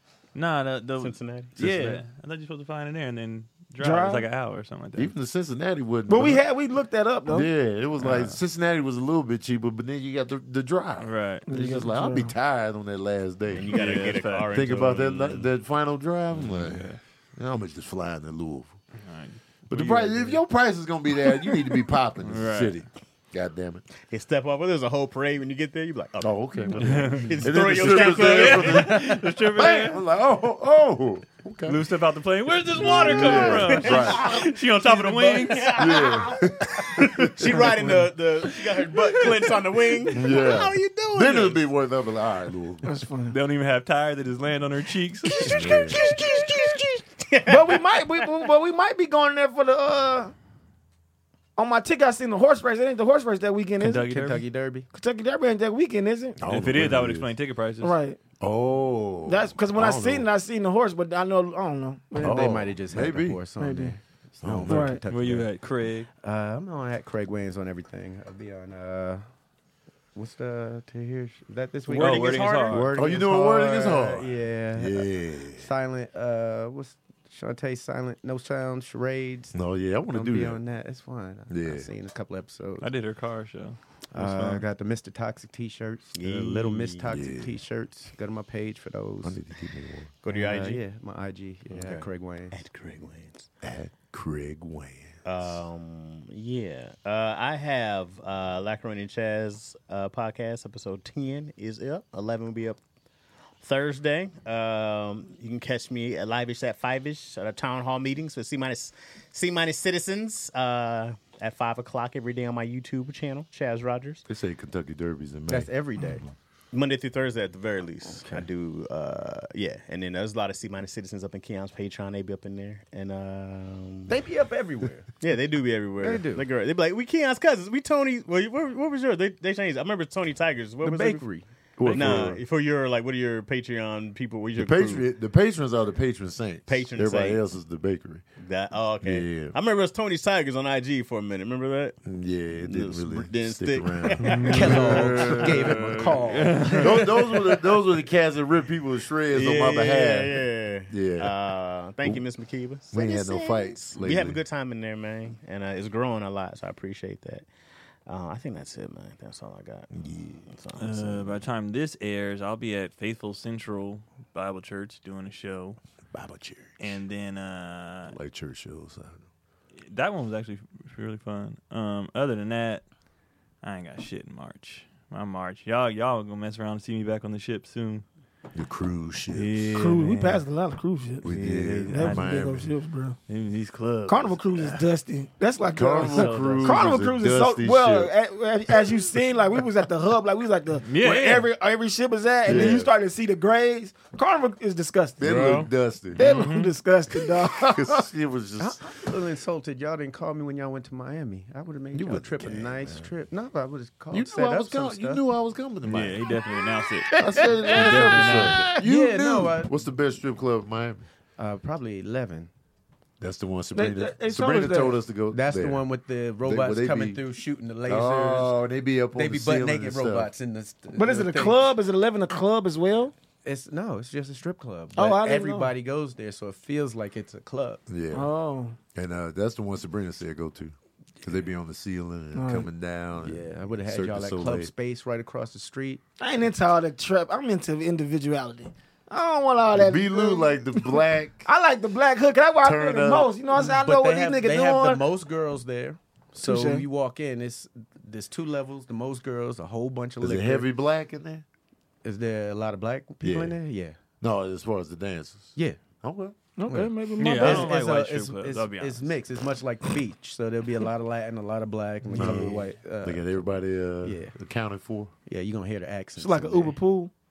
nah, the, the Cincinnati. yeah. I thought you were supposed to fly in there and then drive. It Drive? was like an hour or something like that. Even the Cincinnati wouldn't. But we bro. had we looked that up though. Yeah, it was like Cincinnati was a little bit cheaper, but then you got the, the drive. Right. It's just like I'll be tired on that last day. You gotta Yeah, get a fact. car. think into about it. that la- that final drive. I'm like, how much is flying to Louisville? Right. But the price, if your price is gonna be there, you need to be popping in the Right. city. God damn it! They step off. Well, there's a whole parade when you get there. You be like, oh, Oh, okay. it's And then throwing the your strippers stuff there up. for the- The stripper Bam! man I'm like, oh, oh, okay. Lou step out the plane. Where's this water coming Yeah, from? right. She on top of the wings. Yeah, She riding the the. She got her butt clenched on the wing. yeah. How you doing? Then it'll be worth up. Like, all right, Louisville. They don't even have tires. They just land on her cheeks. but we might we but we might be going there for the uh on my ticket I seen the horse race. It ain't the horse race that weekend, is it? Kentucky, Derby. Kentucky Kentucky Derby. Derby ain't that weekend, is it? If it is, I would explain ticket prices. Right. Oh, That's because when I, don't seen know. it, I seen the horse, but I know I don't know. But- Oh, they might have just had maybe. Oh, the horse on Maybe. there. It's I don't not know. Right. Kentucky Where you Derby. at, Craig? Uh, I'm on at Craig Wayne's on everything. I'll be on. Uh, what's the to hear? Is that this week? Wording Oh, Wording Is Is Hard. Hard. Wording Oh, you Is doing Wording Is Hard. Yeah. Yeah. Silent. Uh, what's Shantae? Silent. No sound. Charades. No, yeah, I I'm want to gonna do be that. on that. It's fun. I- Yeah. I've seen a couple episodes. I did her car show. Uh, I got the Mr. Toxic T-shirts, the Little Miss Toxic Yeah. T-shirts. Go to my page for those. I need to keep it warm. Go to your Uh, IG. yeah, my IG. Yeah, Okay. Craig Wayne. At Craig Wayne's. At Craig Wayne. Um, yeah. Uh, I have uh, Lacron and Chaz uh, podcast episode ten is up. Eleven will be up Thursday. Um, you can catch me at live ish at five ish at a town hall meetings for C minus C minus citizens uh, at five o'clock every day on my YouTube channel, Chaz Rogers. They say Kentucky Derbies in May. That's every day. Monday through Thursday at the very least. I do uh yeah. And then there's a lot of C minus citizens up in Keon's Patreon, they be up in there. And um They be up everywhere. yeah, they do be everywhere. They do. They great. They be like, we Keon's cousins. We Tony. Well, you- what, what was yours? They, they changed. I remember Tony Tigers. What the was bakery. It? Well, Nah, for- for, your like, what are your Patreon people? What your the crew? patriot, the patrons are the patron saints. Patron Everybody saints. else is the bakery. That, oh, okay. Yeah. I remember it was Tony Tigers on IG for a minute. Remember that? Yeah, it No, didn't really didn't stick, stick. around. Kellogg gave him a call. those, those were the those were the cats that ripped people to shreds on my behalf. Yeah, yeah. Yeah. Uh, thank you, Miss McKeever. We ain't had no fights We have a lately. good time in there, man, and uh, it's growing a lot, so I appreciate that. Uh, I think that's it, man. That's all I got. Yeah. That's all I'm saying. Uh, by the time this airs, I'll be at Faithful Central Bible Church doing a show, Bible church, and then uh, like church shows. I don't know. that one was actually really fun. Um, other than that, I ain't got shit in March. My March, y'all, y'all gonna mess around and see me back on the ship soon. The cruise ship. Cruise. We passed a lot of cruise ships. We Yeah, did. that was big Miami. Uh, old ships, bro. Them- These clubs. Carnival cruise is dusty. That's like Carnival So- cruise. Carnival is a Cruise is so dusty well ship. as, as you seen. Like we was at the hub, like we was at the Yeah, where yeah. every every ship is at, and then you Yeah. started to see the grades. Carnival is disgusting. It looked dusty. They look Mm-hmm. disgusting, dog. 'Cause it was just. a little insulted. Y'all didn't call me when y'all went to Miami. I would have made you a would've trip a came, nice trip. No, I would have called. You set knew I up was some coming. You stuff. knew I was coming to Yeah, Miami. he definitely announced it. I said it in the episode. You Yeah, knew. no, I- What's the best strip club in Miami? Uh, probably eleven. That's the one Sabrina. they- they told Sabrina us that. told us to go. That's the there. one with the robots they coming be- through, shooting the lasers. Oh, they be up on they the be butt ceiling naked and stuff. robots in the. But is it a club? Is it eleven a club as well? It's no, it's just a strip club. Oh, But I didn't know. everybody goes there, so it feels like it's a club. Yeah, Oh, and uh, that's the one Sabrina said go to because they be on the ceiling and coming down. and Yeah, I would have had Cirque y'all du at Soleil. club space right across the street. I ain't into all that trap. I'm into individuality. I don't want all that. uh, B. Lou like the black. I like the black hook. That's why I feel Turn the up. most. You know what I'm saying? I Mm-hmm. But know what they have, these they have the niggas doing. most girls there. So Touche. when you walk in, it's there's two levels, the most girls, a whole bunch of Is liquor. it heavy black in there? Is there a lot of black people in Yeah. there? Yeah, No, as far as the dancers. yeah. Okay. Okay, maybe Yeah, my I bad. don't like white strip clubs. it's- I'll be it's honest. mixed. It's much like the beach. So there'll be a lot of Latin, a lot of black, and a couple of white. Uh, Mm-hmm. they got everybody uh, yeah. accounted for. yeah, you're gonna hear the accents. It's like in an Uber there. pool.